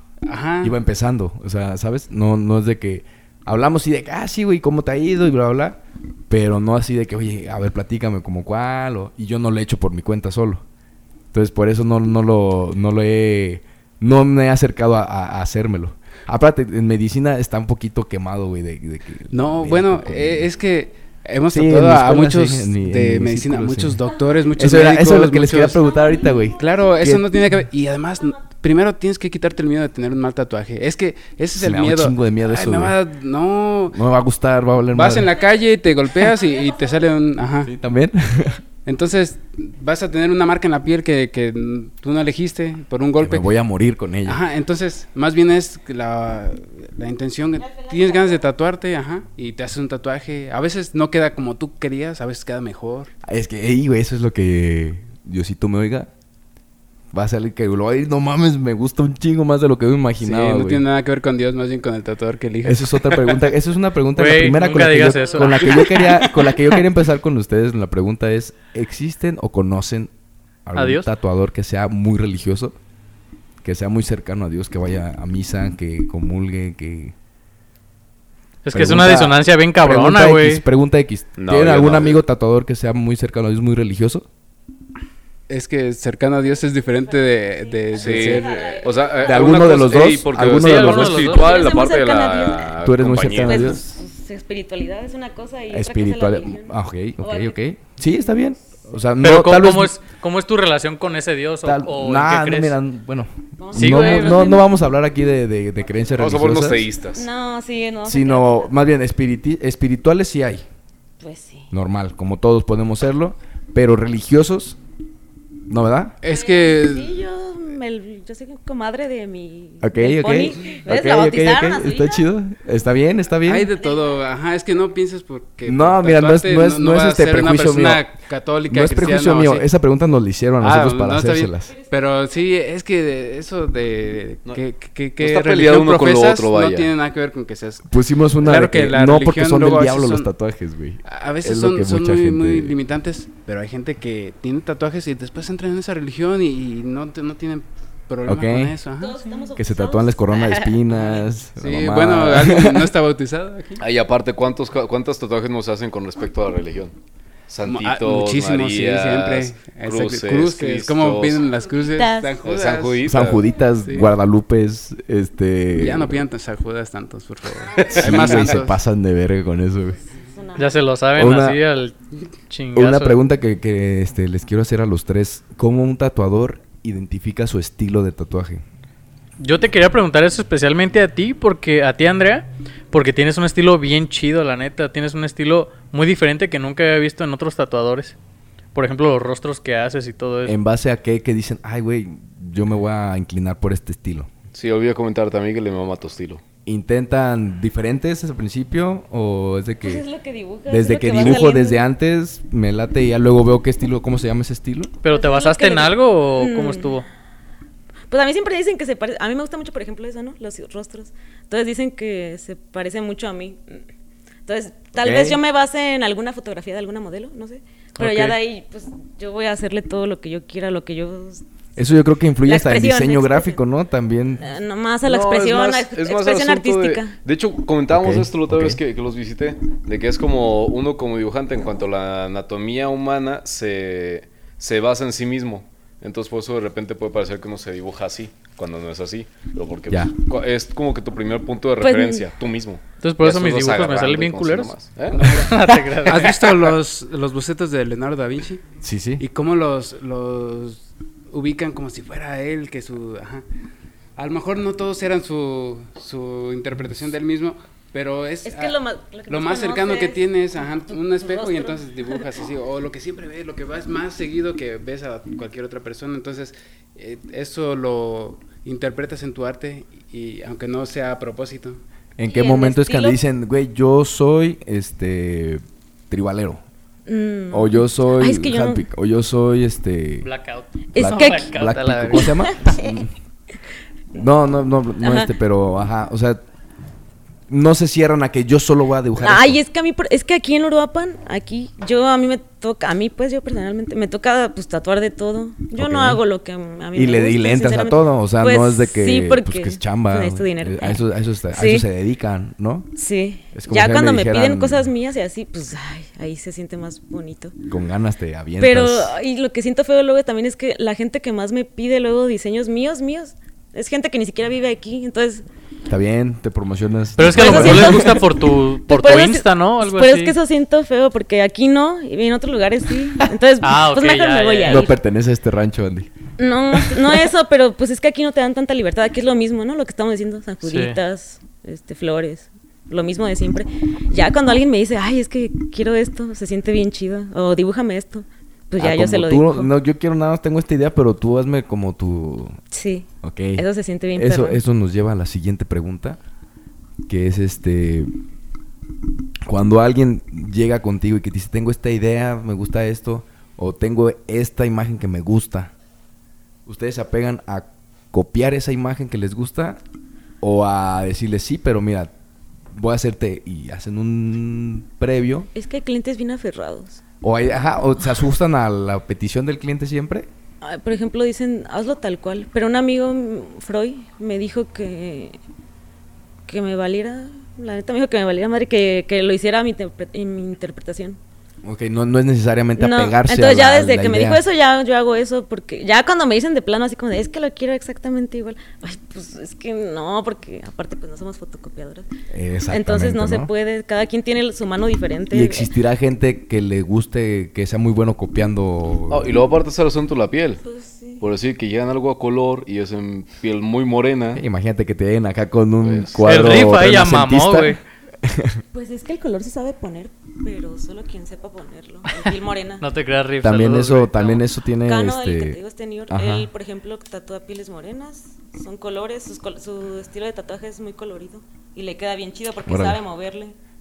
Ajá. Iba empezando, o sea, ¿sabes? No, no es de que hablamos y de que, ah, sí, güey, ¿cómo te ha ido? Y bla, bla, bla. Pero no así de que, oye, a ver, platícame como cuál. o- Y yo no lo he hecho por mi cuenta solo. Entonces, por eso no, no, lo, no lo he... No me he acercado a, a- a hacérmelo. Aparte, en medicina está un poquito quemado, güey, de, de que... No, de- bueno, con- eh, es que hemos Sí, en mi tratado a escuela, muchos sí, en mi- en de mi medicina, círculo, muchos sí. doctores, muchos Eso, era- eso es lo médicos, que les quería muchos- preguntar ahorita, güey. Claro, eso Que- no tiene que ver. Y además, n- primero tienes que quitarte el miedo de tener un mal tatuaje. Es que ese es Sí, el me da un miedo. chingo de miedo Ay, eso, me güey. va a- no. No me va a gustar, va a valer Vas madre. en la calle y te golpeas y, y te sale un. Ajá. Sí, también. Entonces, vas a tener una marca en la piel que, que mm, tú no elegiste por un golpe. Me voy a morir con ella. Ajá, entonces, más bien es que la, la intención. que Tienes ganas de tatuarte, ajá, y te haces un tatuaje. A veces no queda como tú querías, a veces queda mejor. Es que, ey, güey, eso es lo que Diosito me oiga. Va a salir que lo ay, no mames, me gusta un chingo más de lo que yo imaginaba, sí, no güey. tiene nada que ver con Dios, más bien con el tatuador que elijas. Eso es otra pregunta. Eso es una pregunta. la Güey, primera con nunca la, que digas yo, eso. con la que yo quería, con la que yo quería empezar con ustedes. La pregunta es: ¿existen o conocen algún ¿A Dios? tatuador que sea muy religioso, que sea muy cercano a Dios, que vaya a misa, que comulgue, que Es que es una Pregunta- disonancia bien pregunta cabrona, X, güey. Pregunta X. No, ¿Tienen yo algún no. amigo tatuador que sea muy cercano a Dios, muy religioso? Es que cercano a Dios es diferente de, de- de Sí, ser. o sea, eh, ¿De alguno una de cosa- los dos? ey, porque ¿Alguno sí, de los alguno dos? espiritual, Yo la soy muy parte de cercana la. Tú eres muy compañía. cercana a Pues, Dios. su espiritualidad es una cosa y espiritual. otra cosa es la ah, Ok, religión. ok, O- ok. Sí, está bien. O sea, Pero no, ¿cómo, tal vez. cómo es, ¿cómo es tu relación con ese Dios? ¿O, tal- o en nah, qué no, crees? mira, bueno. No. Sí, no, güey, no, no, no- no vamos a hablar aquí de, de, de creencias Vamos a religiosas. ponernos Pues, teístas. No, sí, no. Sino, más bien, espiriti- espirituales sí hay. Pues sí. Normal, como todos podemos serlo. Pero religiosos, ¿no, verdad? Es que. Sí, yo, me- yo soy comadre de mi. Ok, del ok. Pony. okay, ¿Ves? ok, La bautizaron ok, a su Está hija. chido. Está bien, está bien. Hay de todo, ajá, es que no piensas porque... No, por mira, no es- tatuarte no es- no es vas a este ser una prejuicio mío. persona católica, no es prejuicio cristiana, o mío. así. Esa pregunta nos la hicieron a Ah, nosotros para no, está bien. hacérselas. Pero sí, es que de- eso de No. que, que, No que está peleado religión uno con lo profesas otro, no vaya. tiene nada que ver con que seas... Pusimos una Claro de que, que la no porque religión son del luego a veces diablo los son- tatuajes, güey. A Es veces lo son, que son mucha muy, gente- muy limitantes, pero hay gente que tiene tatuajes y después entra en esa religión y, y no, te- no tienen problema Ok. con eso. ajá. Todos estamos Que se bautizados. tatúan las coronas de espinas. la Sí, mamada. bueno, alguien no está bautizado aquí. ah, Ay, Ah, aparte, ¿cuántos, ca- ¿cuántos tatuajes nos hacen con respecto a la religión? Ah, Santitos, Muchísimos, sí, Marías, siempre. Cruces, cruces Cristos, ¿cómo Eh, piden las cruces? Juditas. San Judas. San Juditas. San Juditas, Sí. Guadalupes, este... Ya no pidan tan San Judas tantos, por favor. Sí, Hay más güey, se santos. pasan de verga con eso, güey. Es una- Ya se lo saben Una- así al chingazo. Una pregunta que, que, este, les quiero hacer a los tres. ¿Cómo un tatuador identifica su estilo de tatuaje? Yo te quería preguntar eso especialmente a ti, porque a ti, Andrea, porque tienes un estilo bien chido, la neta. Tienes un estilo muy diferente que nunca había visto en otros tatuadores. Por ejemplo, los rostros que haces y todo Pues eso. ¿En base a qué que dicen, ay, güey, yo me voy a inclinar por este estilo? Sí, olvidé comentar también que le mama tu estilo. ¿Intentan diferentes al principio o es de Pues es que... lo que dibujas. Desde que dibujo desde antes, me late y ya luego veo qué estilo, cómo se llama ese estilo. ¿Pero te Pues es lo basaste que en le- algo o Mm. cómo estuvo? Pues a mí siempre dicen que se parece. A mí me gusta mucho, por ejemplo, eso, ¿no? Los rostros. Entonces dicen que se parece mucho a mí. Entonces, tal Ok. vez yo me base en alguna fotografía de alguna modelo, no sé. Pero ya Ok. de ahí, pues yo voy a hacerle todo lo que yo quiera, lo que yo. Eso yo creo que influye La hasta en expresión, la diseño expresión. gráfico, ¿no? También. eh, nomás a la No, es expresión, más- la es ex- más asunto expresión de- artística. De, hecho, comentábamos Ok, esto la otra ok. vez que, que los visité, de que es como uno como dibujante en cuanto a la anatomía humana se, se basa en sí mismo. Entonces, por eso de repente puede parecer que uno se dibuja así, cuando no es así. Pero porque Ya. pues, cu- es como que tu primer punto de Pues, referencia, tú mismo. Entonces, por Ya eso mis después vas dibujos me agarrando salen bien y culeros. conoces nomás, ¿eh? No te creas. ¿Has visto los, los bocetos de Leonardo da Vinci? Sí, sí. Y cómo los, los ubican como si fuera él, que su... Ajá. A lo mejor no todos eran su, su interpretación del mismo, pero es... Es que ah, lo más- lo que lo más más cercano que conoces, tienes, ajá, tu- un tu espejo rostro. y entonces dibujas así, o lo que siempre ves, lo que vas más seguido que ves a cualquier otra persona, entonces eh, eso lo interpretas en tu arte y aunque no sea a propósito. ¿En ¿Y qué el momento es que le estilo? dicen, güey, yo soy este tribalero? Mm. O yo soy Ay, es que yo no- handpick, o yo soy este Blackout. Es black- que- black- Blackout a la ¿cómo se verga. llama? no, no, no, no este, pero ajá, o sea, no se cierran a que yo solo voy a dibujar. Ay, esto. es que a mí, por- es que aquí en Uruapan, aquí, yo, a mí me toca, a mí pues yo personalmente, me toca pues tatuar de todo. Yo no Ok. hago lo que a mí Y me le, y gusta, le entras a sinceramente. todo, o sea, Pues, no es de que, Sí, pues, porque que es chamba. eh, pues, necesito dinero. A eso, a eso está- a Sí. eso se dedican, ¿no? Sí. Es como si a Ya mí me cuando me, dijeran- piden cosas mías y así, pues ay, ahí se siente más bonito. Con ganas te avientas. Pero y lo que siento feo luego también es que la gente que más me pide luego diseños míos, míos, es gente que ni siquiera vive aquí, entonces Está bien, te promocionas. Pues, Pero es que a lo Por eso mejor les siento- gusta por tu, por Pero tu es- Insta, ¿no? Algo pero así. es que eso siento feo porque aquí no y en otros lugares sí. Entonces, Ah, pues ok, mejor ya, me voy ya, ya. a No ir. pertenece a este rancho, Andy. No, no eso, pero pues es que aquí no te dan tanta libertad. Aquí es lo mismo, ¿no? Lo que estamos diciendo, sanjuritas, este, flores, lo mismo de siempre. Ya cuando alguien me dice, ay, es que quiero esto, se siente bien chido, o dibújame esto, pues ya Ah, yo se como lo tú, dibujo. No, yo quiero nada más, tengo esta idea, pero tú hazme como tu... Sí, Ok. eso se siente bien Eso, perrón. eso nos lleva a la siguiente pregunta, que es este... Cuando alguien llega contigo y que te dice, tengo esta idea, me gusta esto, o tengo esta imagen que me gusta, ¿ustedes se apegan a copiar esa imagen que les gusta o a decirle, sí, pero mira, voy a hacerte y hacen un previo? Es que hay clientes bien aferrados. O, hay- ajá, o se asustan a la petición del cliente siempre. Ah, Por ejemplo, dicen, hazlo tal cual. Pero un amigo, mm, Freud, me dijo que, que me valiera, la neta me dijo que me valiera madre, que, que lo hiciera a mi, interpre- en mi interpretación. Ok, no, no es necesariamente No, apegarse a entonces la ya desde la que me idea. dijo eso, ya yo hago eso, porque ya cuando me dicen de plano así como de, es que lo quiero exactamente igual, ay, pues es que no, porque aparte pues no somos fotocopiadoras. Exactamente, Entonces no, se ¿no? puede, cada quien tiene su mano diferente. Y existirá gente que le guste, que sea muy bueno copiando. Ah, y luego aparte está el asunto de la piel. Pues, sí. Por decir que llegan algo a color y es en piel muy morena. Imagínate que te den acá con un Pues, cuadro. el riff ahí ya mamó, renacentista. güey. Pues es que el color se sabe poner, pero solo quien sepa ponerlo. En piel morena. No te creas, Riff. También saludos, eso, güey. también No. eso tiene Cano, este. el que te digo, este New York, ajá. él, por ejemplo, tatúa pieles morenas, son colores, sus col- su estilo de tatuaje es muy colorido y le queda bien chido porque Órale. sabe moverle.